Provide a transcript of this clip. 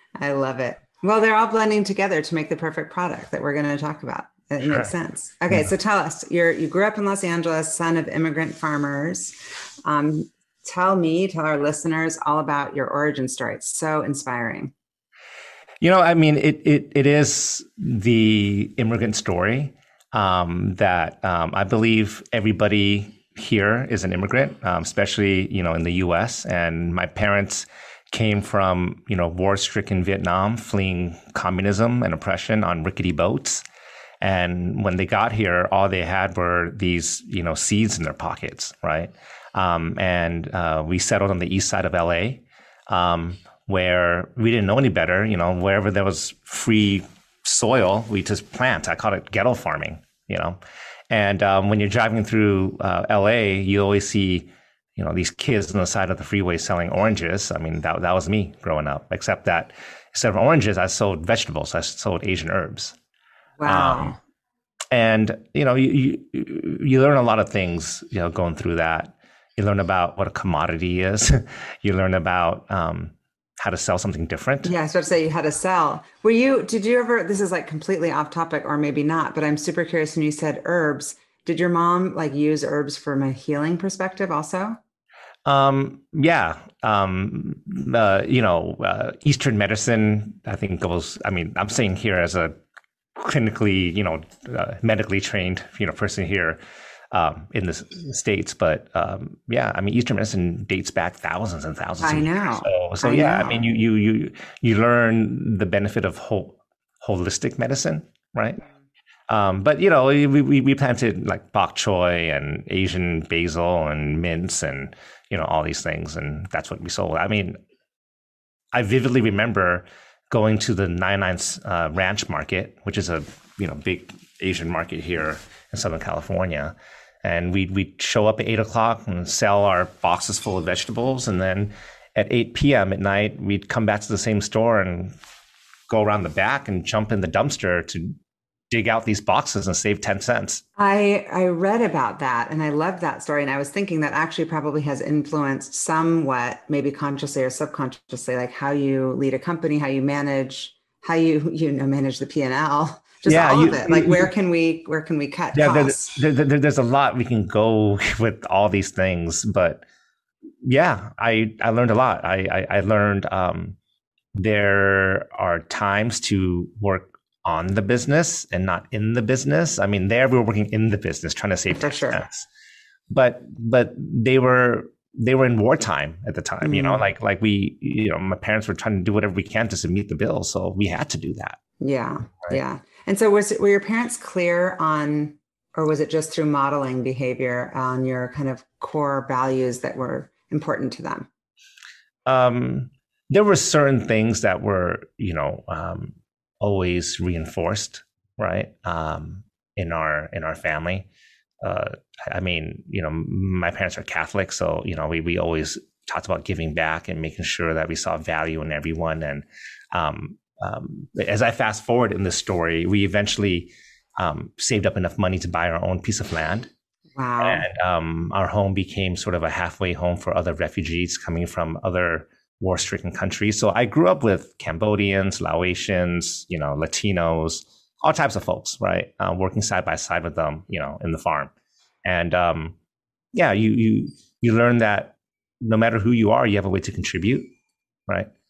I love it. Well, they're all blending together to make the perfect product that we're going to talk about. It sure. makes sense. Okay, yeah. so tell us, you're you grew up in Los Angeles, son of immigrant farmers. Um, tell me, tell our listeners all about your origin story. It's so inspiring. You know, I mean, it it it is the immigrant story um, that um, I believe everybody here is an immigrant, um, especially you know in the U.S. And my parents came from you know war-stricken Vietnam, fleeing communism and oppression on rickety boats. And when they got here, all they had were these you know seeds in their pockets, right? Um, and uh, we settled on the east side of LA. Um, where we didn't know any better, you know, wherever there was free soil, we just plant. I call it ghetto farming, you know. And um, when you're driving through uh, LA, you always see, you know, these kids on the side of the freeway selling oranges. I mean, that that was me growing up. Except that instead of oranges, I sold vegetables. I sold Asian herbs. Wow. Um, and you know, you, you you learn a lot of things, you know, going through that. You learn about what a commodity is. you learn about um, how to sell something different. Yeah, I was about to say you had to sell. Were you, did you ever, this is like completely off topic or maybe not, but I'm super curious when you said herbs, did your mom like use herbs from a healing perspective also? Um, yeah. Um, uh, you know, uh, Eastern medicine, I think goes, I mean, I'm saying here as a clinically, you know, uh, medically trained, you know, person here um, in the states. But um, yeah, I mean, Eastern medicine dates back thousands and thousands. I know. So, so I yeah, know. I mean, you you you you learn the benefit of whole, holistic medicine, right? Um, but you know, we, we, we planted like bok choy and Asian basil and mints and you know all these things, and that's what we sold. I mean, I vividly remember going to the Nine Nines uh, Ranch Market, which is a you know big Asian market here in Southern California, and we'd we'd show up at eight o'clock and sell our boxes full of vegetables, and then at eight p.m. at night we'd come back to the same store and go around the back and jump in the dumpster to dig out these boxes and save 10 cents. I I read about that and I loved that story and I was thinking that actually probably has influenced somewhat maybe consciously or subconsciously like how you lead a company, how you manage how you you know manage the P&L just yeah, all you, of it like where can we where can we cut yeah there's, there, there, there's a lot we can go with all these things but yeah i i learned a lot i i, I learned um, there are times to work on the business and not in the business i mean there we were working in the business trying to save For sure. Cents. but but they were they were in wartime at the time mm-hmm. you know mm-hmm. like like we you know my parents were trying to do whatever we can to meet the bill so we had to do that yeah right? yeah and so, was were your parents clear on, or was it just through modeling behavior on your kind of core values that were important to them? Um, there were certain things that were, you know, um, always reinforced, right, um, in our in our family. Uh, I mean, you know, my parents are Catholic, so you know, we we always talked about giving back and making sure that we saw value in everyone. And um, um, as I fast forward in this story, we eventually um, saved up enough money to buy our own piece of land. Wow. And um, our home became sort of a halfway home for other refugees coming from other war stricken countries. So I grew up with Cambodians, Laotians, you know, Latinos, all types of folks, right? Uh, working side by side with them, you know, in the farm. And um, yeah, you, you, you learn that no matter who you are, you have a way to contribute, right?